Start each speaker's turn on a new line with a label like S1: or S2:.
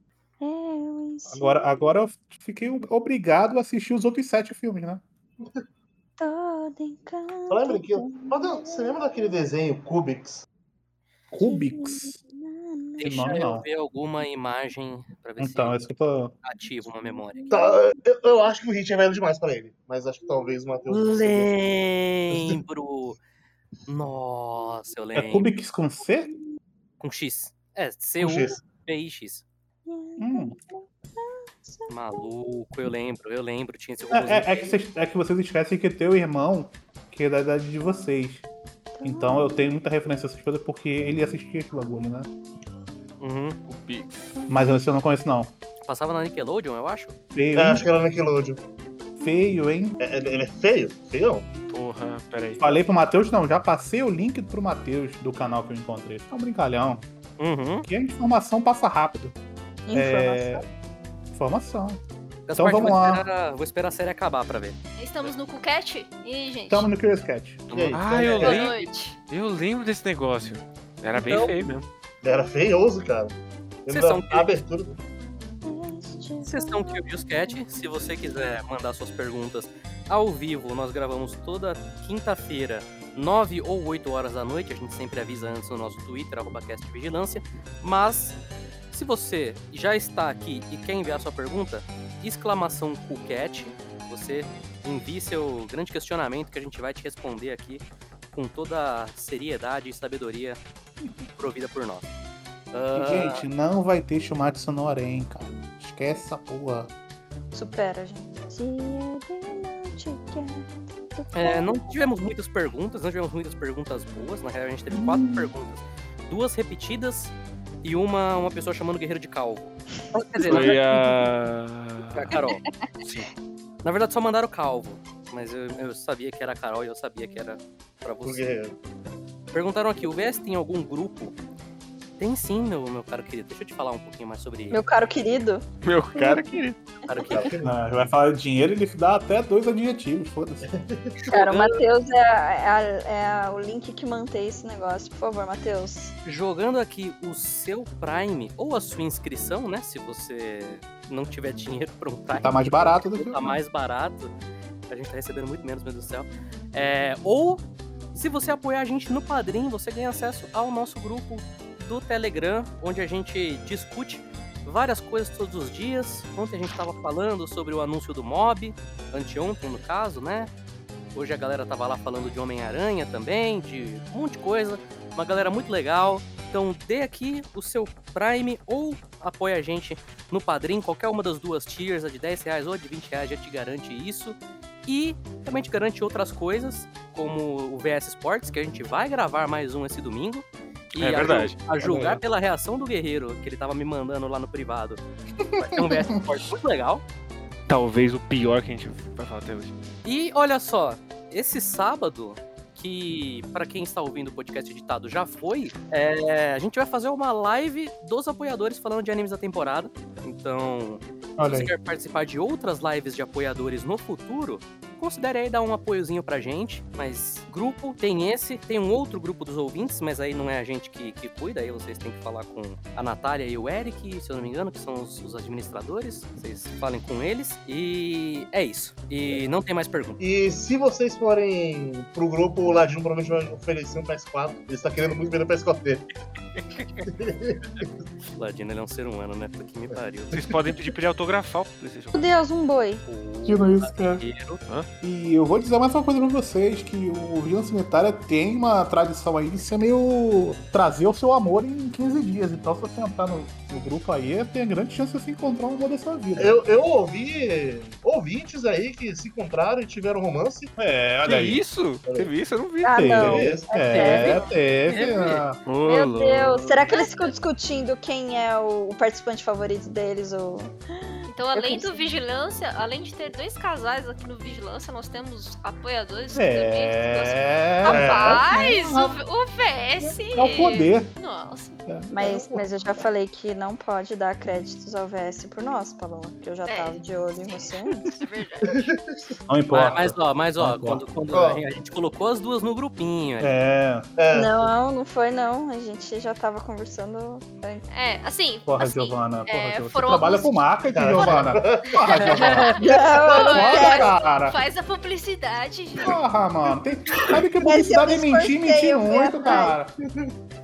S1: Hum,
S2: Eu ensino
S1: Agora, agora eu fiquei obrigado a assistir os outros sete filmes, né?
S2: todo encanto.
S3: Só lembra que. Matheus, você lembra daquele desenho Cubics?
S1: Rubik's.
S4: Deixa
S1: nome
S4: eu
S1: não.
S4: ver alguma imagem pra ver
S1: Então, é
S4: se
S1: isso que eu tô.
S4: ativa uma memória.
S3: Tá, eu, eu acho que o Hit é velho demais pra ele. Mas acho que talvez o Matheus. consiga.
S4: Lembro! Nossa, eu
S1: É
S4: lembro.
S1: Rubik's com C?
S4: Com X. É,
S3: Com X.
S4: C-U-B-I-X.
S1: Hum.
S4: Maluco, eu lembro, eu lembro. Tinha esse robôzinho.
S1: É, é- é que vocês, é que vocês esquecem que teu irmão, que é da idade de vocês. Então eu tenho muita referência a essas coisas porque ele assistia esse bagulho, né?
S4: Uhum.
S5: O Pi.
S1: Mas esse eu não conheço, não.
S4: Passava na Nickelodeon, eu acho.
S1: Feio,
S3: É,
S1: hein?
S3: acho que era Nickelodeon.
S1: Feio, hein?
S3: É, Ele ele é feio? Feião?
S5: Porra, peraí.
S1: Falei pro Matheus, não, já passei o link pro Matheus do canal que eu encontrei. Isso é um brincalhão.
S4: Uhum.
S1: Que a informação passa rápido. É,
S2: Informação.
S1: Informação.
S4: Gaspar,
S1: Então vamos
S4: vou
S1: lá.
S4: Então, Esperar, vou esperar a série acabar pra ver.
S6: Estamos no Cucat? Ih, gente.
S1: Tamo no Curious Cat.
S3: E aí?
S5: Ah, eu
S6: Boa
S5: lembro.
S6: noite.
S5: Eu lembro desse negócio. Era bem
S4: Então-
S5: feio mesmo.
S3: Era feioso, cara.
S4: Vocês
S3: Lembra
S4: são
S3: da abertura.
S4: Sessão Curious Cat. Se você quiser mandar suas perguntas ao vivo, nós gravamos toda quinta-feira, 9 ou 8 horas da noite. A gente sempre avisa antes no nosso Twitter, arroba Cast Vigilância. Mas, se você já está aqui e quer enviar sua pergunta, exclamação CUCAT, você envie seu grande questionamento que a gente vai te responder aqui com toda a seriedade e sabedoria provida por nós. Ah,
S1: Gente, não vai ter chumate sonora, hein, cara. Esquece essa porra.
S2: Supera, gente. Se ele não te quer, tu
S4: É, não
S2: pode-
S4: tivemos muitas perguntas, não tivemos muitas perguntas boas. Na real, a gente teve quatro
S1: Hum.
S4: perguntas. Duas repetidas e uma, uma pessoa chamando o Guerreiro de Calvo. Quer dizer, na
S5: Foi
S4: verdade,
S5: a.
S4: foi a Carol.
S5: Sim.
S4: Na verdade, só mandaram o Calvo. Mas eu, eu sabia que era a Carol e eu sabia que era pra
S3: do
S4: você.
S3: Guerreiro.
S4: Perguntaram aqui, o VS tem algum grupo? Tem sim, meu, meu caro querido. Deixa eu te falar um pouquinho mais sobre ele.
S2: Meu caro querido,
S5: Meu cara querido.
S4: Caro querido.
S3: Cara, é aquele-
S1: Ah, vai falar de dinheiro, ele dá até dois adjetivos, foda-se.
S2: cara, o Matheus é, a- é a- é a- o link que mantém esse negócio. Por favor, Matheus.
S4: jogando aqui o seu Prime ou a sua inscrição, né? Se você não tiver dinheiro para um Prime.
S1: Tá mais barato do que
S4: tá mais barato. A gente tá recebendo muito menos, meu Deus do céu. É, ou, se você apoiar a gente no Padrim, você ganha acesso ao nosso grupo do Telegram, onde a gente discute várias coisas todos os dias. Ontem a gente tava falando sobre o anúncio do Mob, anteontem no caso, né? Hoje a galera tava lá falando de Homem-Aranha também, de um monte de coisa. Uma galera muito legal. Então dê aqui o seu Prime ou apoia a gente no Padrim, qualquer uma das duas tiers, a de 10 reais ou a de 20 reais, já te garante isso. E também te garante outras coisas, como o VS Sports, que a gente vai gravar mais um esse domingo. E
S5: É
S4: a ju-
S5: verdade.
S4: A, julgar
S3: verdade.
S4: pela reação do guerreiro, que ele tava me mandando lá no privado. Vai ter um VS Sports muito legal.
S5: Talvez o pior que a gente vai falar até hoje.
S4: E olha só, esse sábado, que pra quem está ouvindo o podcast editado já foi, é, a gente vai fazer uma live dos apoiadores falando de animes da temporada. Então, se
S3: Olha
S4: você
S3: aí.
S4: quer participar de outras lives de apoiadores no futuro, considere aí dar um apoiozinho pra gente. Mas grupo tem esse, tem um outro grupo dos ouvintes, mas aí não é a gente que, que cuida, aí vocês têm que falar com a Natália e o Eric, se eu não me engano, que são os, os administradores. Vocês falem com eles. E é isso. E não tem mais perguntas.
S3: E se vocês forem pro grupo, o Ladino provavelmente vai oferecer um PS4. Ele está querendo muito vender o PS4 dele.
S4: O Ladino ele é um ser humano, né? Porque me pariu.
S5: Vocês podem pedir pra ele autografar o PlayStation.
S2: Meu Deus, um boi.
S4: O
S1: Diga isso, cara.
S4: guerreiro
S1: E eu vou dizer mais uma coisa pra vocês, que o Vigilância Sanitária tem uma tradição aí de ser meio... trazer o seu amor em 15 dias. Então se você entrar no, no grupo aí, tem a grande chance de você encontrar o amor da sua vida.
S3: Eu, eu ouvi ouvintes aí que se encontraram e tiveram romance.
S1: É,
S5: Que isso? Teve isso? Eu não vi.
S2: Ah, não.
S3: Beleza?
S1: É,
S2: Teve.
S1: teve.
S4: Teve.
S1: ah.
S5: Ô,
S2: Meu
S5: louco.
S2: Deus, será que eles ficam discutindo quem é o o participante favorito deles? Ou...
S6: Então, além do
S2: consigo.
S6: Vigilância, além de ter dois casais aqui no Vigilância, nós temos apoiadores também.
S1: É.
S6: Rapaz,
S1: é,
S6: o, o VS.
S1: É o poder.
S6: Nossa.
S2: Mas, mas eu já falei que não pode dar créditos ao VS por nós, Paloma, que eu já
S6: É.
S2: tava de olho em você.
S6: Isso é verdade.
S1: Não
S4: Mas,
S1: importa.
S4: mas, ó, mas ó,
S1: Ah, tá.
S4: quando, quando
S3: Ó.
S4: a gente colocou as duas no grupinho,
S1: É.
S3: É.
S2: Não, não foi não. A gente já tava conversando.
S6: É, assim.
S1: Porra,
S6: assim,
S1: Giovana. Porra,
S6: é,
S1: Giovana. Você
S6: foram
S1: trabalha
S6: alguns-
S1: com marca,
S3: Cara.
S1: Giovana. Porra, Giovana.
S2: Não,
S6: Não, é-
S1: Porra, cara.
S6: Faz a publicidade, gente.
S1: Porra, mano. Tem... Sabe que publicidade é
S2: Esse eu me
S1: mentir, mentir
S2: esforcei,
S1: muito,
S2: eu fui
S1: cara.